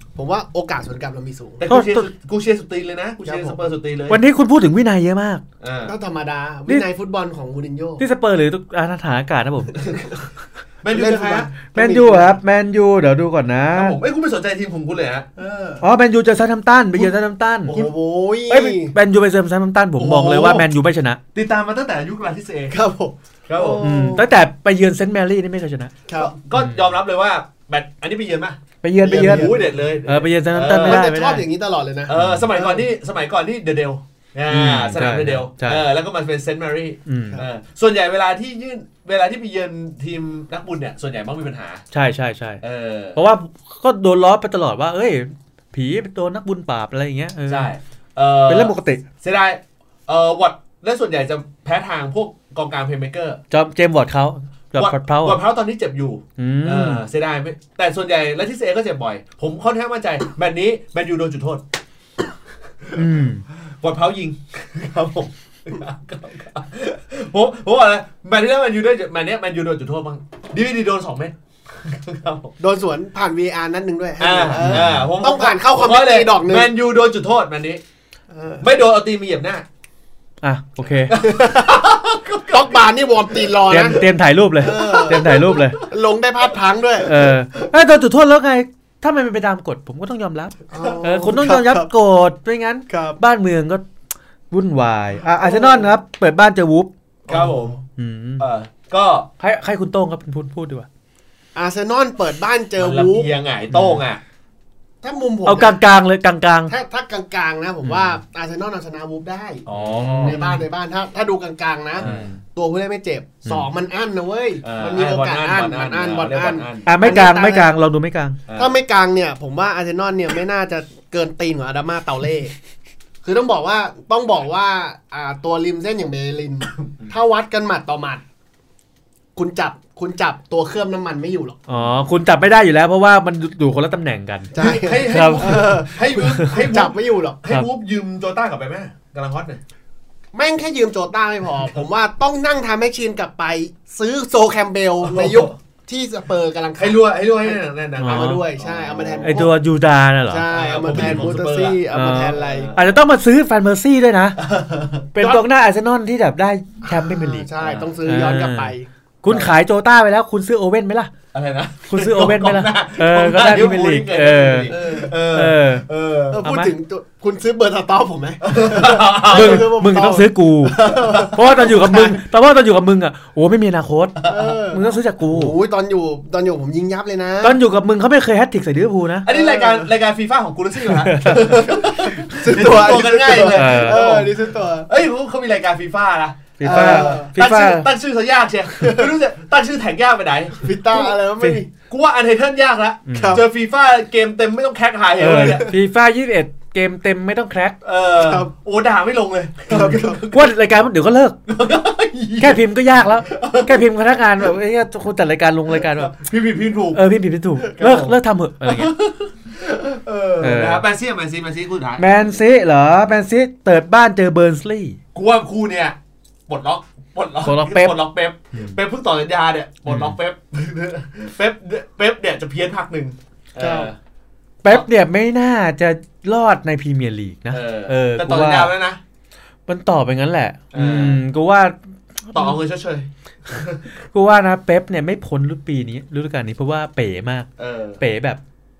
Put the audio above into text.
ผมว่าโอกาสสวนกลับเรามีสูง แต่กูเชียร์สุดกูเชียร์สุดตีนเลยนะ กูเชียร์สเปอร์สุดตีนเลย วันนี้คุณพูดถึงวินัยเยอะมาก อ่า ก็ธรรมดา นี่ วินัยฟุตบอลของมูรินโญ่ ที่สเปอร์หรือทุกอาณาถาอากาศนะผม แมนยู เล่น จะใครฟุตบอล ฮะ แมนยูครับแมนยูเดี๋ยวดูก่อนนะ ครับผมเอ้ยกูไม่สนใจทีมของกูเลยฮะ เออ อ๋อแมนยูเจอซันทัมป์ตันไปเยือนซันทัมป์ตัน โอ้โห เอ้ยแมนยูไปเจอซันทัมป์ตันผม โอ้โห บอกเลยว่าแมนยูไม่ชนะ ติดตามมาตั้งแต่ยุคลาทิสเอ ครับผม ครับผม อืมตั้งแต่ไปเยือนเซนต์แมรี่นี่ไม่เคยชนะ ครับ ก็ยอมรับเลยว่าแบตอันนี้ไปเยือนปะ ไปเยือนไปเยือน โอ้ยเด็ดเลย เออไปเยือนซันทัมป์ตันไม่ มัน ได้ จะ ไม่ ช ได้ อบอย่างนี้ตลอดเลยนะ เออสมัยก่อนที่สมัยก่อนที่เดเดลอ่า อืม สนาม ใช่ เดเดล ใช่ เออแล้วก็มาเป็นเซนต์แมรี่ อืม เออส่วนใหญ่เวลาที่ยื่นเวลาที่ไปเยือนทีมนักบุญเนี่ย ส่วนใหญ่มักมีปัญหา ใช่ใช่ใช่ เออ เพราะว่าก็โดนล้อไปตลอดว่า เอ้ย ผีเป็นตัวนักบุญปราบอะไรอย่างเงี้ยเออ ใช่เออ เป็นเรื่องปกติ เสียดายเออวอดและส่วนใหญ่จะแพ้ทางพวกกองกลางเพลย์เมกเกอร์ จอมเจมส์วอร์ดเขาจอมพอดเพลา วัดเพราตอนนี้เจ็บอยู่ อื เอ ม อเสียดายไม่แต่ส่วนใหญ่และที่เซก็เจ็บบ่อย ผมค่อนข้างมั่นใจแมตช์นี้แมนยูโดนจุดโทษ อืม บอลเพายิง ครับผมผมผมบอกเลยแมตช์นี้แล้วแมนยูได้แมตช์เนี้ยแมนยูโดนจุดโทษบ้างดีวีดีโดนสองเม็ด ครับผม โดนสวนผ่าน VR นัดหนึ่งด้วย อ่า เออ อ่าผม ต้องผ่านเข้าคอมเมนต์ ผว่ ตีดอกหนึ่ง แมนยูโดนจุดโทษแมตช์นี้ เออ ไม่โดนเอาตีมีเหยียบหน้า อ่ะโอเค ล็อกบาร์นี่วอร์มตีนรอ เตรียม นะ เตรียมถ่ายรูปเลย เตรียมถ่ายรูปเลย ลงได้พลาดพลังด้วย เออไอ้ยตอนจุดโทษแล้วไง ถ้ามันเป็นไปตามกฎผมก็ต้องยอมรับเออคุณต้องยอมรับกฎไม่งั้น ครับ บ้านเมืองก็วุ่นวายอ่ะอาร์เซนอลครับ เปิดบ้านเจอวูฟ ครับผม อืม เออก็ ใครใครคุณโต้งครับเป็นพูดพูดดีกว่า อาร์เซนอลเปิดบ้านเจอ มัน วู ลำ ฟ เอียงไงโต้งอ่ะ ถ้ามุมผม เอากลางๆเลยกลาง ถ้าถ้ากลางๆนะผมว่าอาร์เซนอลเอาชนะวูฟได้ อ๋อ ในบ้านในบ้านถ้าถ้าดูกลางๆนะ อืม ตัวผู้เล่นไม่เจ็บสองมันอั้นนะเว้ย เออ มันมีโอกาสอั้น บอลอั้นมันอั้น บบ อ อ ล ล อั้ อั้ น น ๆอ่ะไม่กลางไม่กลางลองดูไม่กลาง ถ้าไม่กลางเนี่ย ผมว่าอาร์เซนอลเนี่ยไม่น่าจะเกินตีนของอาดามาเตาเล่ คือต้องบอกว่าต้องบอกว่าอ่าตัวริมเส้นอย่างเบลิน ถ้าวัดกันหมัดต่อหมัด คุณจับคุณจับตัวเครื่องน้ำมันไม่อยู่หรอก อ๋อ คุณจับไม่ได้อยู่แล้ว เพราะว่ามันอยู่คนละตำแหน่งกัน ใช่ ให้ให้ ครับ เออให้วูฟให้วูฟ จับไม่อยู่หรอก ให้วูฟยืมโจต้ากลับไปไหมกำลังฮอตเลย แม่งแค่ยืมโจต้าไม่พอ ผมว่าต้องนั่งทำให้ชีนกลับไป ซื้อโซแคมเบลในยุคที่สเปอร์กำลัง ให้ ขาด รั่วให้รั่วให้นั่นนั่นนะ เอามาด้วยใช่เอามาแทน ไอตัวยูดาน่ะเหรอ ใช่เอามาแทน ผม บู เป็นของสตาเปอร์ ซี่เอามาแทนอะไร อาจจะต้องมาซื้อแฟนเมอร์ซี่ด้วยนะ เป็นกองหน้าอาร์เซนอลที่แบบได้แชมป์ไม่เป็นลีก ใช่ต้องซื้อย้อนกลับไป คุณขายโจต้าไปแล้ว คุณซื้อโอเว่นไหมล่ะ อะไรนะ คุณซื้อโอเว่นไหมล่ะ เออก ก็ งห ได้ น้า พรีเมียร์ลีก เออ เออเออ เออ เออ เออ เอา พูด ไหม ถึงตัวคุณซื้อเบอร์สต๊อปผมไหม มึง ซื้อผม มึง ต่อ ต้องซื้อกู เพราะว่าตอนอยู่กับมึงแต่ว่าตอนอยู่กับมึงอ่ะ โอ้ไม่มีอนาคต เออ มึงต้องซื้อจากกู โอ้ยตอนอยู่ตอนอยู่ผมยิงยับเลยนะ ตอนอยู่กับมึงเขาไม่เคยแฮตทริกใส่ลิเวอร์พูลนะ อันนี้รายการรายการฟีฟ่าของกูรู้สึกเหรอฮะ ซื้อตัว ซื้อตัวกันง่ายเลย เออนี่ซื้อตัว เอ้ยเขามีรายการฟีฟ่านะ ฟีฟ่า เออ ฟี ตั้งชื่ฟ่าอตั้งชื่อซะยากเชียว ไม่รู้จะตั้งชื่อแท็กยากไปไหน ฟิต้าอะไรวะไม่มี กูว่าอันเทเทิลยากละ อืม เจอฟีฟ่าเกมเต็มไม่ต้องแคกหาย เอ เล อย เนี่ย ฟีฟ่ายี่สิบเอ็ดเกมเต็มไม่ต้องแคร็ก เออ ครับ โอ้ด่าไม่ลงเลย ครับครับ ว่ารายการมันเดี๋ยวก็เลิก แค่พิมพ์ก็ยากแล้ว แค่พิมพ์พนักงานแบบไอ้เหี้ยคนจัดรายการลงรายการแบบ พี่ผิดพี่ถูก เออพิมพ์ผิดพิมพ์ถูก เลิกเลิกทำเหอะอะไรเงี้ย เออ เออ นะครับแมนซี่แมนซี่แมนซี่คู่สุดท้าย แมนซีเหรอ แมนซีเติดบ้านเจอเบิร์นสลีย์ กูว่าคู่เนี่ยปลดล็อกปลดล็อก ปลดล็อกเป๊ป ปลดล็อกเป๊ปเป๊ปเพิ่งต่อสัญญาเนี่ยปลดล็อกเป๊ปเป๊ปเป๊ปเนี่ยจะเพี้ยนพักหนึ่งเออ เป๊ปเนี่ยไม่น่าจะรอดในพรีเมียร์ลีกนะ เออ เออ แต่ กู ต่อสัญ ว่า ญาไว้แล้วนะ มันต่อไปงั้นแหละ เอออื อืมกูว่า ต่อเอาเงินชดเชย กูว่านะเป๊ปเนี่ยไม่พ้นฤดูปีนี้ฤดูกาลนี้เพราะว่าเป๋มาก เออ เป๋แบบ